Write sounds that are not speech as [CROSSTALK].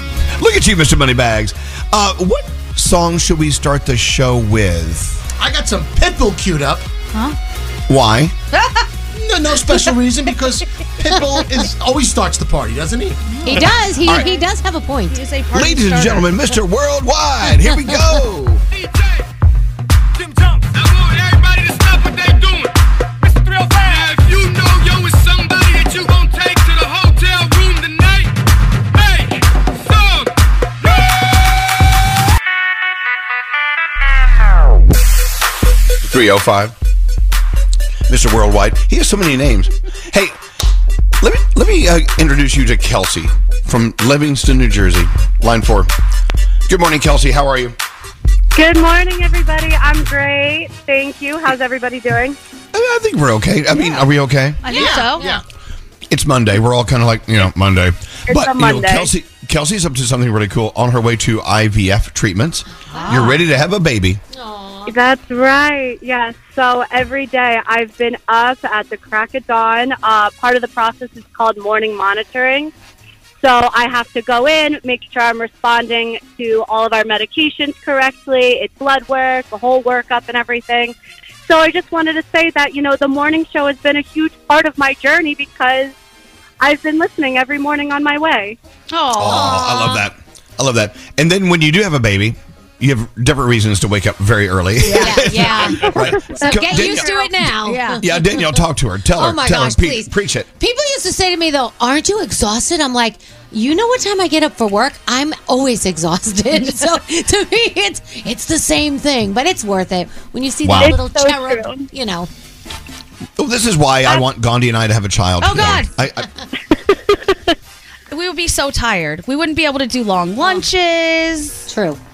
Look at you, Mr. Moneybags. Uh, what song should we start the show with? I got some Pitbull queued up. Huh? Why? [LAUGHS] No, no special reason because Pitbull is always starts the party, doesn't he? He does. He All right. he does have a point. He is a party Ladies and gentlemen, Mr. Worldwide, here we go. [LAUGHS] 305. Mr. Worldwide. He has so many names. Hey, let me let me uh, introduce you to Kelsey from Livingston, New Jersey. Line four. Good morning, Kelsey. How are you? Good morning, everybody. I'm great. Thank you. How's everybody doing? I think we're okay. I mean, are we okay? I think so. Yeah. It's Monday. We're all kind of like, you know, Monday. but a you know, Monday. Kelsey Kelsey's up to something really cool on her way to IVF treatments. You're ready to have a baby. That's right. Yes. So every day I've been up at the crack of dawn. Uh, part of the process is called morning monitoring. So I have to go in, make sure I'm responding to all of our medications correctly. It's blood work, the whole workup, and everything. So I just wanted to say that you know the morning show has been a huge part of my journey because I've been listening every morning on my way. Oh, I love that. I love that. And then when you do have a baby, you have different reasons to wake up very early. Yeah, yeah. [LAUGHS] right. [LAUGHS] So Go- get Danielle- used to it now. Yeah. Yeah, Danielle, talk to her. Tell oh her. Oh my tell gosh, her. Pre- please. preach it. People used to say to me though, "Aren't you exhausted?" I'm like, "You know what time I get up for work? I'm always [LAUGHS] exhausted." so to me, it's it's the same thing, but it's worth it when you see Wow. that little so cherub. true. You know, Oh, this is why I want Gandhi and I to have a child. Oh, God. I, I, We would be so tired. We wouldn't be able to do long lunches. true.